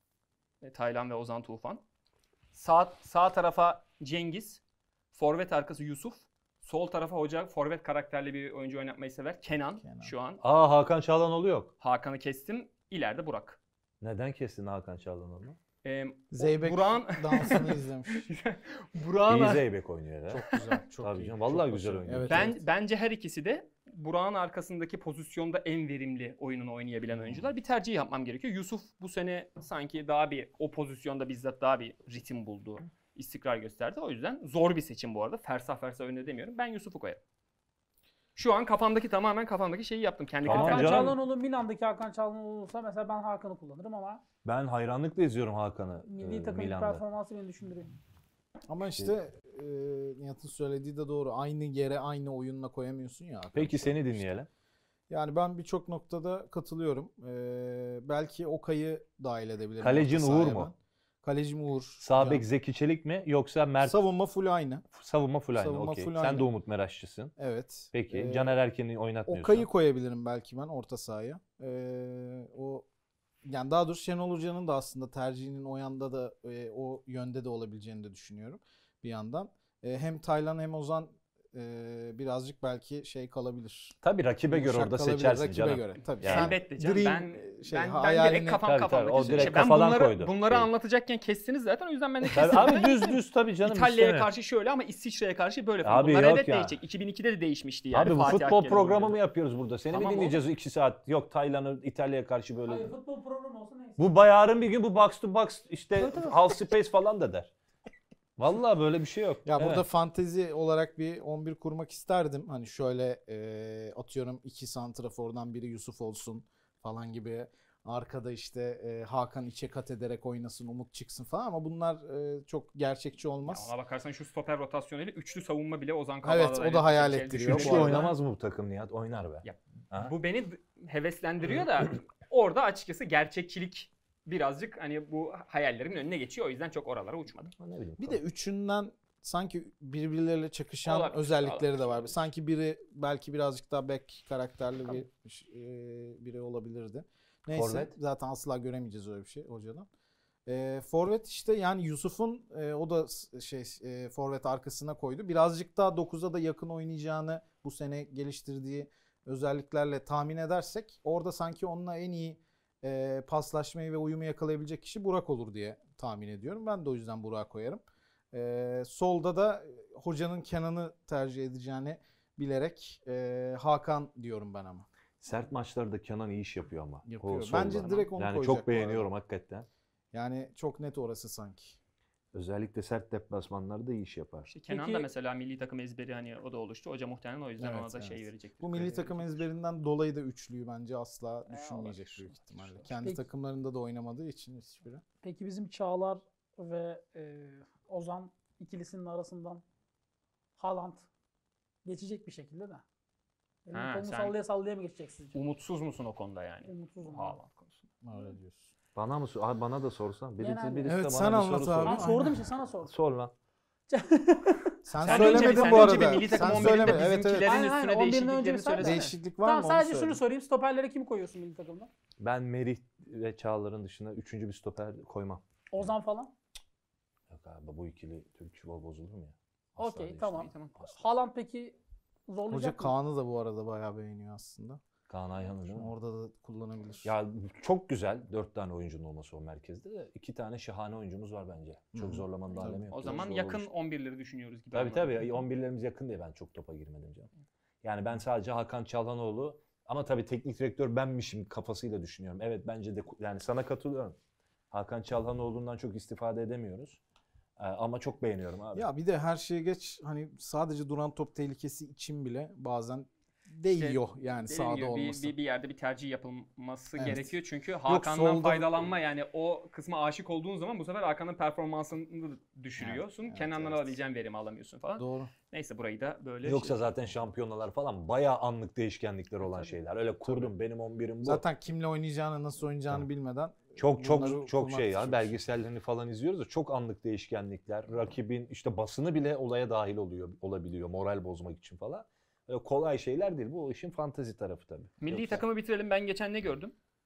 E, Taylan ve Ozan Tufan. Sağ sağ tarafa Cengiz, forvet arkası Yusuf, sol tarafa hoca forvet karakterli bir oyuncu oynatmayı sever Kenan, Kenan. şu an. Aa Hakan Çağlanoğlu yok. Hakan'ı kestim. İleride Burak. Neden kestin Hakan Çağlanoğlu? E, Zeybek Burak'ın dansını izlemiş. Burak'ın İyi ar- Zeybek oynuyor ya. Çok güzel. Çok Tabii iyi. canım, vallahi Çok güzel başarılı. oynuyor. Evet, Ben evet. bence her ikisi de Burak'ın arkasındaki pozisyonda en verimli oyununu oynayabilen oyuncular. Hmm. Bir tercih yapmam gerekiyor. Yusuf bu sene sanki daha bir o pozisyonda bizzat daha bir ritim buldu. Hmm. istikrar gösterdi. O yüzden zor bir seçim bu arada. Fersah fersah önüne demiyorum. Ben Yusuf'u koyarım. Şu an kafamdaki tamamen kafamdaki şeyi yaptım. Kendi Tamam kriterim- Hakan canım. Çalhanoğlu Milan'daki Hakan Çalhanoğlu olsa mesela ben Hakan'ı kullanırım ama Ben hayranlıkla izliyorum Hakan'ı milli e, takım Milan'da. performansı beni düşündürüyor. Ama Şey- işte e, Nihat'ın söylediği de doğru. Aynı yere aynı oyunla koyamıyorsun ya. Peki seni dinleyelim. Yani ben birçok noktada katılıyorum. Ee, belki Okay'ı dahil edebilirim. Kalecin orta sahaya Uğur mu? ben. Kalecim Uğur. Sağ Can. bek Zeki Çelik mi yoksa Mert Savunma full aynı. savunma full aynı. Savunma okey. full Sen aynı. de Umut Meraşçısın. Evet. Peki Ee, Caner Erken'i oynatmıyorsun. Okay'ı koyabilirim belki ben orta sahaya. Ee, o yani daha doğrusu Şenol Hoca'nın da aslında tercihinin o yanda da e, o yönde de olabileceğini de düşünüyorum bir yandan. E, hem Taylan hem Ozan e, birazcık belki şey kalabilir. Tabii rakibe göre Yumuşak orada kalabilir, seçersin rakibe canım. göre. Tabii. Yani- Sen Elbette canım. dream, ben e, şey, ben, ben hayalini- direkt kafam Tabii, tabii. kafamdaki O şey. direkt İşte ben kafadan bunları, koydu. bunları Evet. anlatacakken kestiniz zaten o yüzden ben de kestim. Tabii, abi düz düz tabii canım. İtalya'ya üstüne. karşı şöyle ama İsviçre'ye karşı böyle falan. Abi Bunlar yok elbet ya. değişecek. 2002'de de değişmişti yani. Abi bu Fatih futbol Akkel'in programı oynadığı. mı yapıyoruz burada? Seni Tamam mi oğlum. dinleyeceğiz 2 saat? Yok Taylan'ı İtalya'ya karşı böyle. Hayır futbol programı olsa neyse. Bu bayarın bir gün bu box to box işte Tabii, tabii. half space falan da der. Vallahi böyle bir şey yok. Ya Evet. burada fantezi olarak bir 11 kurmak isterdim. Hani şöyle e, atıyorum iki santrafordan biri Yusuf olsun falan gibi. Arkada işte e, Hakan içe kat ederek oynasın, Umut çıksın falan ama bunlar e, çok gerçekçi Ya olmaz. ona bakarsan şu stoper rotasyonuyla üçlü savunma bile Ozan Kabağ'da. Evet, o da hayal ettiriyor Üçlü bu arada. oynamaz mı bu takım Nihat? Oynar be. Ya, Ha? Bu beni heveslendiriyor da orada açıkçası gerçekçilik birazcık hani bu hayallerimin önüne geçiyor. O yüzden çok oralara uçmadım. Ne bileyim, Bir de üçünden sanki birbirleriyle çakışan Olabilir, özellikleri de var. olabilir. Sanki biri belki birazcık daha back karakterli bir e, biri olabilirdi. Neyse Forvet? zaten asla göremeyeceğiz öyle bir şey hocadan. E, forvet işte yani Yusuf'un e, o da s- şey e, forvet arkasına koydu. Birazcık daha 9'a da yakın oynayacağını bu sene geliştirdiği özelliklerle tahmin edersek orada sanki onunla en iyi e, paslaşmayı ve uyumu yakalayabilecek kişi Burak olur diye tahmin ediyorum. Ben de o yüzden Burak'ı koyarım. E, solda da e, hocanın Kenan'ı tercih edeceğini bilerek e, Hakan diyorum ben ama. Sert maçlarda Kenan iyi iş yapıyor ama. O Yapıyor. solda. Bence direkt onu yani koyacak çok bu arada. beğeniyorum hakikaten. Yani çok net orası sanki. Özellikle sert deplasmanlarda iyi iş yapar. İşte Kenan da Peki- mesela milli takım ezberi hani o da oluştu. Hoca muhtemelen o yüzden Evet, ona da şey Ee, evet. verecek. Bu milli takım ezberinden dolayı da üçlüyü bence asla E, düşünmeyecek olabilir, büyük olabilir, ihtimalle. olabilir. Kendi Peki. takımlarında da oynamadığı için hiçbiri. Peki bizim Çağlar ve e, Ozan ikilisinin arasından Haaland geçecek bir şekilde de. Elini Ha, kolunu sen- sallaya sallaya mı geçecek sizce? Umutsuz musun o konuda yani? Hmm. Umutsuzum. Haaland konusunda. Öyle diyorsun. Bana mı sor? Abi bana da sorsan. Birisi, Genelde. birisi de Evet, bana sen bir anlat soru abi. Ben sorsun. sordum işte sana sordum. Sor lan. Sen, Sen söylemedin önce bir, sen bu önce arada. bir milli takım sen 11'inde söylemedin. Evet bizimkilerin evet. Aynen, üstüne aynen, 11'in değişiklikleri öncesi zaten. söylesene. Değişiklik var mı? Tamam Onu sadece söyle. şunu sorayım. Stoperlere kimi koyuyorsun milli takımda? Ben Merih ve Çağlar'ın dışında üçüncü bir stoper koymam. Ozan falan. Yok abi bu ikili Türk futbol bozulur mu ya? Asla Okey değiştirmem. tamam. Tamam. Asla. Haaland peki Hoca zorlayacak mı? Kaan'ı da bu arada bayağı beğeniyor aslında. Kaan Ayhan'ı değil mi? Orada da kullanabilir. Ya çok güzel dört tane oyuncunun olması o merkezde de iki tane şahane oyuncumuz var bence. Çok Hı hı. zorlamanın da Tabii. alemi yok. O zaman Doğru yakın olur. 11'leri düşünüyoruz gibi. Tabii anladım. tabii 11'lerimiz yakın diye ben çok topa girmedim canım. Yani ben sadece Hakan Çalhanoğlu ama tabii teknik direktör benmişim kafasıyla düşünüyorum. Evet bence de yani sana katılıyorum. Hakan Çalhanoğlu'ndan çok istifade edemiyoruz. Ee, ama çok beğeniyorum abi. Ya bir de her şeye geç hani sadece duran top tehlikesi için bile bazen değiyor yani Dediğim sahada gibi bir, olması. bir, bir yerde bir tercih yapılması Evet. gerekiyor. Çünkü Hakan'dan solda- faydalanma yani o kısma aşık olduğun zaman bu sefer Hakan'ın performansını düşürüyorsun. evet, Kenan'dan evet. alabileceğin verimi alamıyorsun falan. Doğru. Neyse burayı da böyle Yoksa şey- zaten şampiyonalar falan bayağı anlık değişkenlikler olan Tabii. şeyler. Öyle kurdum benim 11'im bu. E Zaten kimle oynayacağını, nasıl oynayacağını Tabii. bilmeden Çok Bunları çok çok kurmak şey ya istiyoruz. belgesellerini falan izliyoruz da çok anlık değişkenlikler. Rakibin işte basını bile olaya dahil oluyor olabiliyor moral bozmak için falan. Öyle kolay şeyler değil. Bu işin fantezi tarafı tabii. Milli Yoksa- takımı bitirelim. Ben geçen ne gördüm?